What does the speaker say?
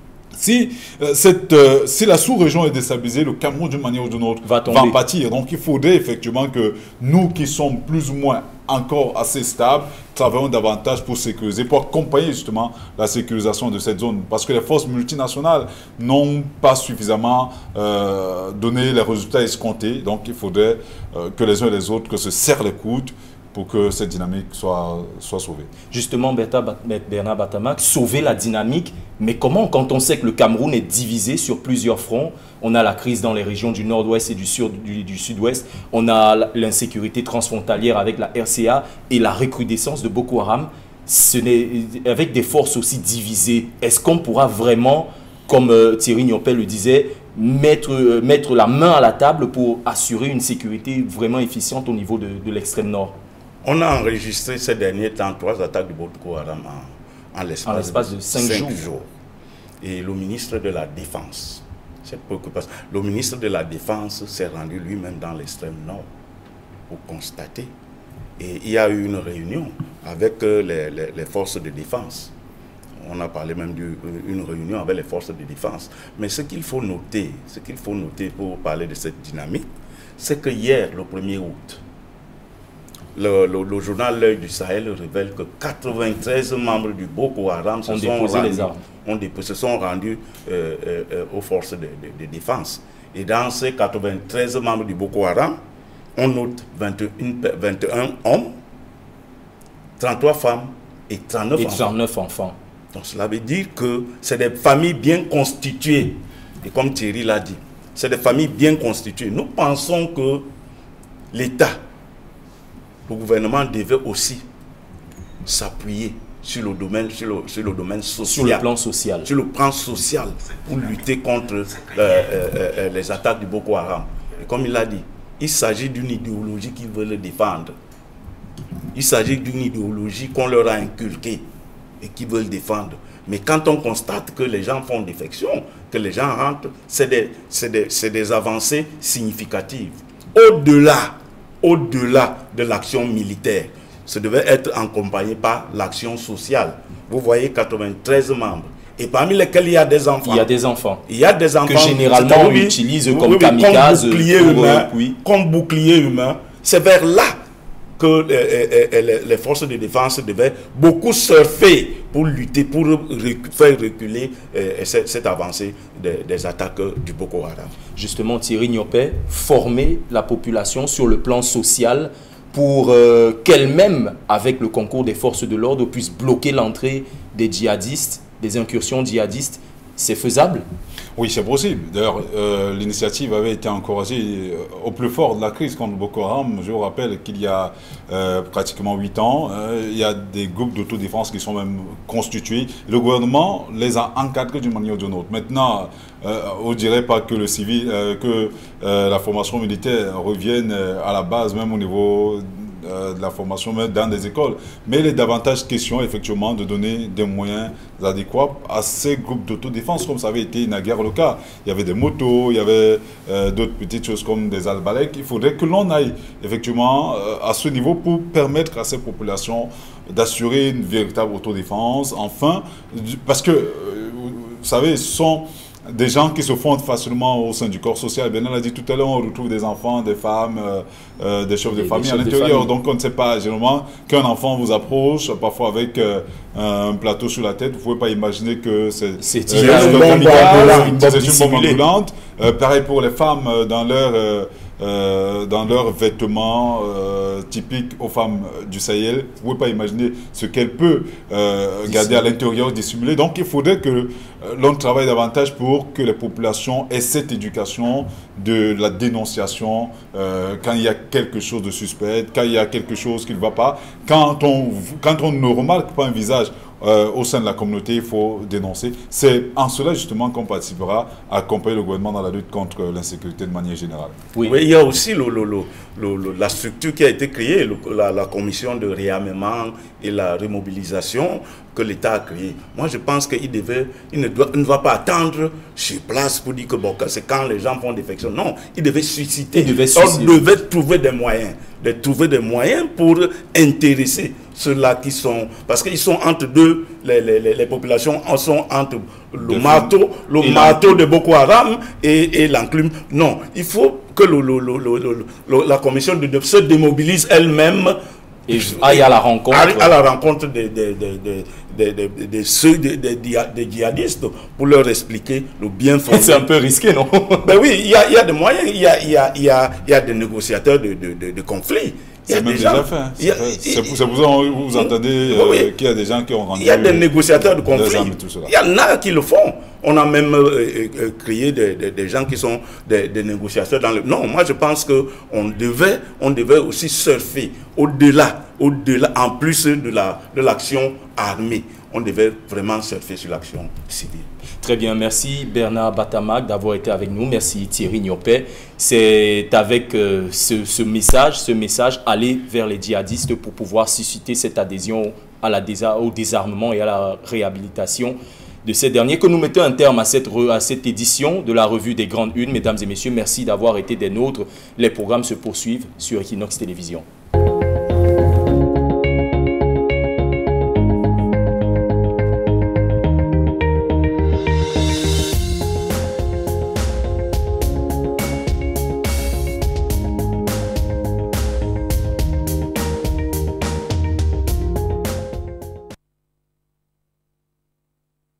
si, euh, cette, euh, si la sous-région est déstabilisée, le Cameroun, d'une manière ou d'une autre, va, va, pâtir. Donc, il faudrait effectivement que nous, qui sommes plus ou moins encore assez stables, travaillons davantage pour sécuriser, pour accompagner justement la sécurisation de cette zone. Parce que les forces multinationales n'ont pas suffisamment euh, donné les résultats escomptés. Donc, il faudrait que les uns et les autres que se serrent les coudes pour que cette dynamique soit, sauvée. Justement, Bernard Batamak, sauver la dynamique, mais comment quand on sait que le Cameroun est divisé sur plusieurs fronts On a la crise dans les régions du nord-ouest et du, sud-ouest, on a l'insécurité transfrontalière avec la RCA et la recrudescence de Boko Haram, avec des forces aussi divisées. Est-ce qu'on pourra vraiment, comme euh, Thierry Niopel le disait, mettre, euh, mettre la main à la table pour assurer une sécurité vraiment efficiente au niveau de l'extrême nord? On a enregistré ces derniers temps trois attaques de Boko Haram en, l'espace de, cinq, jours. Et le ministre de la Défense, cette préoccupation, le ministre de la Défense s'est rendu lui-même dans l'extrême nord pour constater. Et il y a eu une réunion avec euh, les, forces de défense. On a parlé même d'une euh, réunion avec les forces de défense. Mais ce qu'il faut noter, ce qu'il faut noter pour parler de cette dynamique, c'est que hier, le 1er août, le, journal L'œil du Sahel révèle que 93 membres du Boko Haram se, sont rendus, se sont rendus euh, euh, euh, aux forces de, défense. Et dans ces 93 membres du Boko Haram, on note 21, 21 hommes, 33 femmes et 39, et 39 enfants. Donc cela veut dire que c'est des familles bien constituées. Et comme Thierry l'a dit, c'est des familles bien constituées. Nous pensons que l'État le gouvernement devait aussi s'appuyer sur le domaine sur le, sur le domaine social. Sur le plan social. Sur le plan social pour lutter contre euh, euh, euh, les attaques du Boko Haram. Et comme il l'a dit il s'agit d'une idéologie qu'ils veulent défendre. Il s'agit d'une idéologie qu'on leur a inculquée et qu'ils veulent défendre. Mais quand on constate que les gens font défection que les gens rentrent c'est des, des, des avancées significatives. Au-delà au-delà de l'action militaire. Ce devait être accompagné par l'action sociale. Vous voyez 93 membres. Et parmi lesquels il y a des enfants. Il y a des enfants. Il y a des enfants. Que généralement on utilise comme kamikaze. Comme bouclier humain. Comme bouclier humain. C'est vers là que euh, euh, euh, les forces de défense devaient beaucoup surfer pour lutter, pour faire reculer cette, avancée des, attaques du Boko Haram. Justement, Thierry Niopé, former la population sur le plan social pour qu'elle-même, avec le concours des forces de l'ordre, puisse bloquer l'entrée des djihadistes, des incursions djihadistes c'est faisable? Oui, c'est possible. D'ailleurs, euh, l'initiative avait été encouragée euh, au plus fort de la crise contre Boko Haram. Je vous rappelle qu'il y a euh, pratiquement huit ans, il y a des groupes d'autodéfense qui sont même constitués. Le gouvernement les a encadrés d'une manière ou d'une autre. Maintenant, on ne dirait pas que le civil, que la formation militaire revienne à la base, même au niveau euh, de la formation dans des écoles. Mais il est davantage question, effectivement, de donner des moyens adéquats à ces groupes d'autodéfense, comme ça avait été naguère le cas. Il y avait des motos, il y avait euh, d'autres petites choses comme des albalèques. Il faudrait que l'on aille, effectivement, euh, à ce niveau pour permettre à ces populations d'assurer une véritable autodéfense. Enfin, parce que, vous savez, sont des gens qui se fondent facilement au sein du corps social. Bien, on l'a dit tout à l'heure, on retrouve des enfants, des femmes, euh, euh, des chefs de famille à l'intérieur. Donc, on ne sait pas, généralement, qu'un enfant vous approche, parfois avec euh, un plateau sur la tête, vous ne pouvez pas imaginer que c'est une bombe ambulante. pareil pour les femmes dans leur euh, dans leurs vêtements euh, typiques aux femmes du Sahel. Vous ne pouvez pas imaginer ce qu'elle peut euh, garder à l'intérieur, dissimuler. Donc il faudrait que l'on travaille davantage pour que les populations aient cette éducation de la dénonciation quand il y a quelque chose de suspect, quand il y a quelque chose qui ne va pas. Quand on, quand on ne remarque pas un visage, euh, au sein de la communauté, il faut dénoncer. C'est en cela justement qu'on participera à accompagner le gouvernement dans la lutte contre l'insécurité de manière générale. Oui, il y a aussi la structure qui a été créée, la, commission de réarmement et la remobilisation que l'État a créée. Moi, je pense qu'il devait, il ne, doit, ne va pas attendre sur place pour dire que bon, c'est quand les gens font défection. Non, il devait susciter. Il devait susciter. On devait trouver des moyens, de trouver des moyens pour intéresser ceux-là qui sont... Parce qu'ils sont entre deux, les, les, les, populations sont entre le marteau, le marteau de Boko Haram et, et l'enclume. Non, il faut que le, la commission de, se démobilise elle-même et aille à la rencontre. À, la rencontre des, des, des, des, ceux, des, djihadistes pour leur expliquer le bien fondé. C'est un peu risqué, non? Ben oui, il y a, y a des moyens, il y a, y, a, y, a, y a des négociateurs de, de, de conflits. C'est même déjà fait. C'est pour, ça que vous, entendez euh, qu'il y a des gens qui ont rendu. Il y a des négociateurs de conflit. Il y en a qui le font. On a même euh, euh, créé des, des, gens qui sont des, négociateurs dans le. Non, moi je pense qu'on devait, on devait aussi surfer au-delà, au-delà, en plus de l'action la, de armée. On devait vraiment surfer sur l'action civile. Très bien, merci Bernard Batamac d'avoir été avec nous. Merci Thierry Niopé. C'est avec euh, ce, message, ce message, aller vers les djihadistes pour pouvoir susciter cette adhésion au désarmement et à la réhabilitation de ces derniers que nous mettons un terme à cette, à cette édition de la revue des Grandes Unes. Mesdames et messieurs, merci d'avoir été des nôtres. Les programmes se poursuivent sur Equinox Télévision.